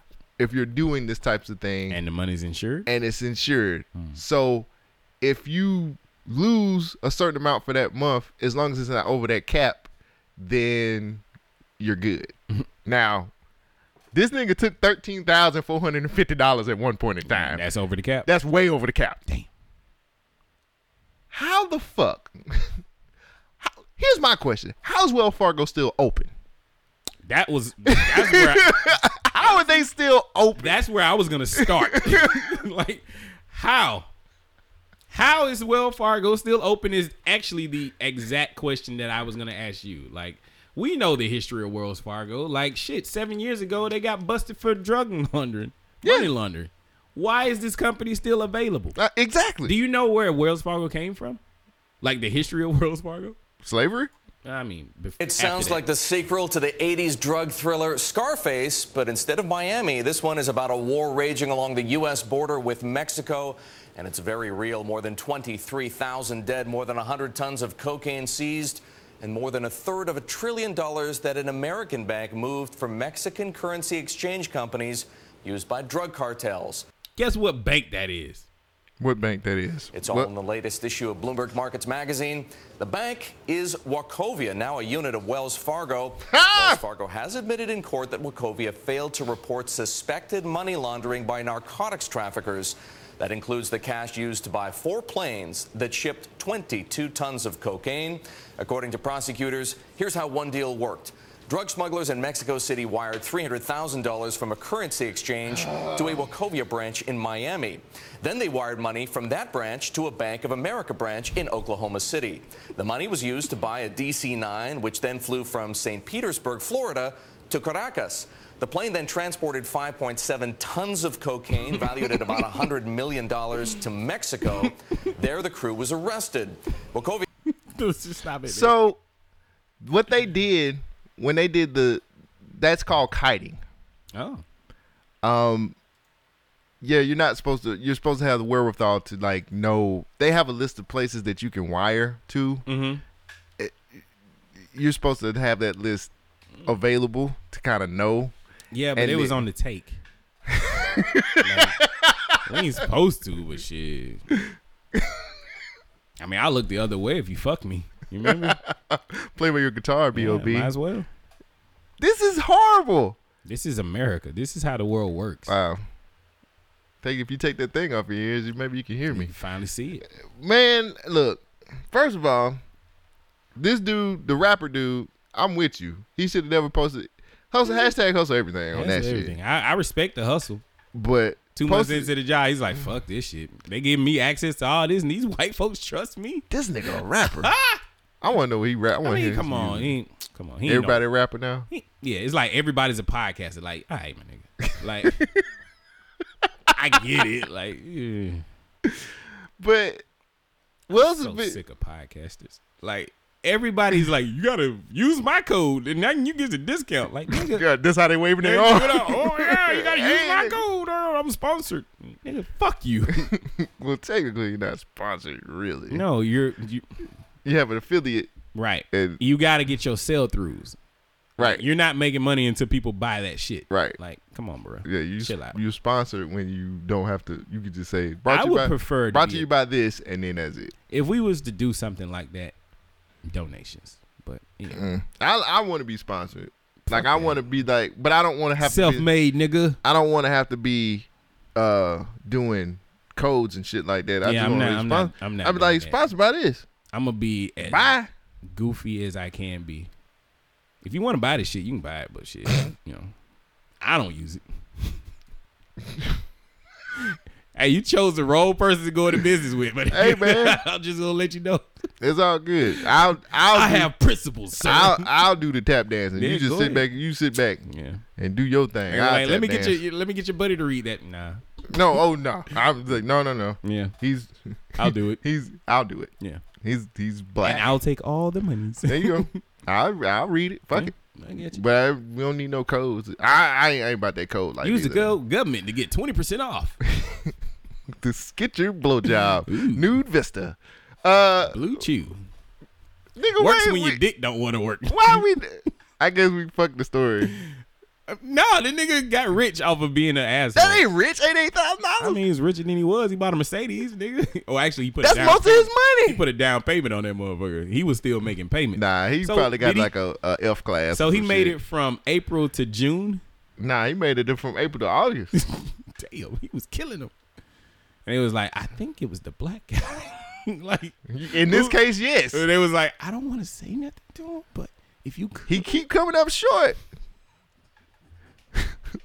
if you're doing this types of thing. And the money's insured. Hmm. And it's insured. So if you lose a certain amount for that month, as long as it's not over that cap, then you're good. now, this nigga took thirteen thousand four hundred and fifty dollars at one point in time. That's over the cap. That's way over the cap. Damn. How the fuck? How, here's my question: How's Wells Fargo still open? That was that's where I, how are they still open? That's where I was gonna start. like how? How is Wells Fargo still open is actually the exact question that I was gonna ask you. Like we know the history of Wells Fargo. Like shit, seven years ago they got busted for drug laundering, money laundering. Why is this company still available? Uh, exactly. Do you know where Wells Fargo came from? Like the history of Wells Fargo? Slavery? I mean, bef- It sounds after that. like the sequel to the 80s drug thriller Scarface, but instead of Miami, this one is about a war raging along the U.S. border with Mexico, and it's very real. More than 23,000 dead, more than 100 tons of cocaine seized, and more than a third of a trillion dollars that an American bank moved from Mexican currency exchange companies used by drug cartels. Guess what bank that is? What bank that is? It's all What- in the latest issue of Bloomberg Markets Magazine. The bank is Wachovia, now a unit of Wells Fargo. Wells Fargo has admitted in court that Wachovia failed to report suspected money laundering by narcotics traffickers. That includes the cash used to buy four planes that shipped 22 tons of cocaine. According to prosecutors, here's how one deal worked. Drug smugglers in Mexico City wired $300,000 from a currency exchange to a Wachovia branch in Miami. Then they wired money from that branch to a Bank of America branch in Oklahoma City. The money was used to buy a DC 9, which then flew from St. Petersburg, Florida, to Caracas. The plane then transported 5.7 tons of cocaine valued at about $100 million to Mexico. There, the crew was arrested. Wachovia. Stop it. So, what they did when they did the that's called kiting. Oh. Um. Yeah, you're not supposed to. You're supposed to have the wherewithal to like know. They have a list of places that you can wire to. Mm-hmm. you're supposed to have that list available to kind of know. Yeah, but And it was then- on the take. like, we ain't supposed to, but shit. I mean, I look the other way if you fuck me. You remember? Play with your guitar, Yeah, B.O.B. might as well. This is horrible. This is America. This is how the world works. Wow. Take if you take that thing off your ears, you, maybe you can hear me. finally see it. Man, look. First of all, this dude, the rapper dude, I'm with you. He should have never posted hustle hashtag hustle everything on that That's everything. shit. I, I respect the hustle. But two months posted- into the job, he's like, "Fuck this shit." They give me access to all this, and these white folks trust me. This nigga a rapper. I want to know what he rap. I I want to mean, hear. come his on, music. he ain't, come on. He ain't Everybody no- a rapper now. he- yeah, it's like everybody's a podcaster. Like, all right, my nigga. Like, I get it. Like, yeah. but Wells so sick of podcasters. Like, everybody's like, you gotta use my code, and then you get a discount. Like, nigga, God, that's how they waving Hey, their you arm. know, oh yeah, you gotta use my Hey. code. Or I'm sponsored. Nigga, fuck you. well, technically, you're not sponsored, really. No, you're you. You have an affiliate, right? you got to get your sell throughs, right? You're not making money until people buy that shit, Right. Like, come on, bro. Yeah, you chill out. you sponsored when you don't have to. You could just say, "Brought I you would by, prefer to brought be to a- you by this," and then that's it. If we was to do something like that, donations, but you know. Mm. I I want to be sponsored. Like I want to be like, but I don't want to have Self-made to nigga. I don't want to have to be uh doing codes and shit like that. I Yeah, just I'm want not- to I'm be not- spon- I'm not I'd be doing like that. sponsored by this. I'm gonna be as Bye. goofy as I can be. If you want to buy this shit, you can buy it, but shit, you know, I don't use it. hey, you chose the wrong person to go into business with, but Hey, man. I'm just gonna let you know. It's all good. I'll I'll I do- have principles, sir. I'll I'll do the tap dancing. Yeah, you just go sit ahead. back. You sit back. Yeah. And do your thing. Like, I'll let tap me dance. get your let me get your buddy to read that. Nah, No, oh no. I was like, no, no, no. Yeah. He's I'll do it. He's I'll do it. Yeah. He's he's black. and I'll take all the monies. there you go. I'll I'll read it. Fuck Yeah, it. I get you. But I, we don't need no codes. I I ain't, I ain't about that code like Use the either. go- government to get twenty percent off. This get your blowjob. Nude Vista. Uh Blue Chew. Nigga, Works why when we, your dick don't want to work. why we I guess we fucked the story. No, Uh, the nigga got rich off of being an asshole. That ain't rich, ain't eight thousand I dollars. mean, he's richer than he was. He bought a Mercedes, nigga. oh, actually, he put That's a down most of his money. He put a down payment on that motherfucker. He was still making payments. Nah, he So, probably got did he- like a a F class. So or he some made shit. it from April to June. Nah, he made it from April to August. Damn, he was killing him. And it was like, I think it was the black guy. like In this who- case, yes. And they was like, I don't want to say nothing to him, but if you could, He keep coming up short.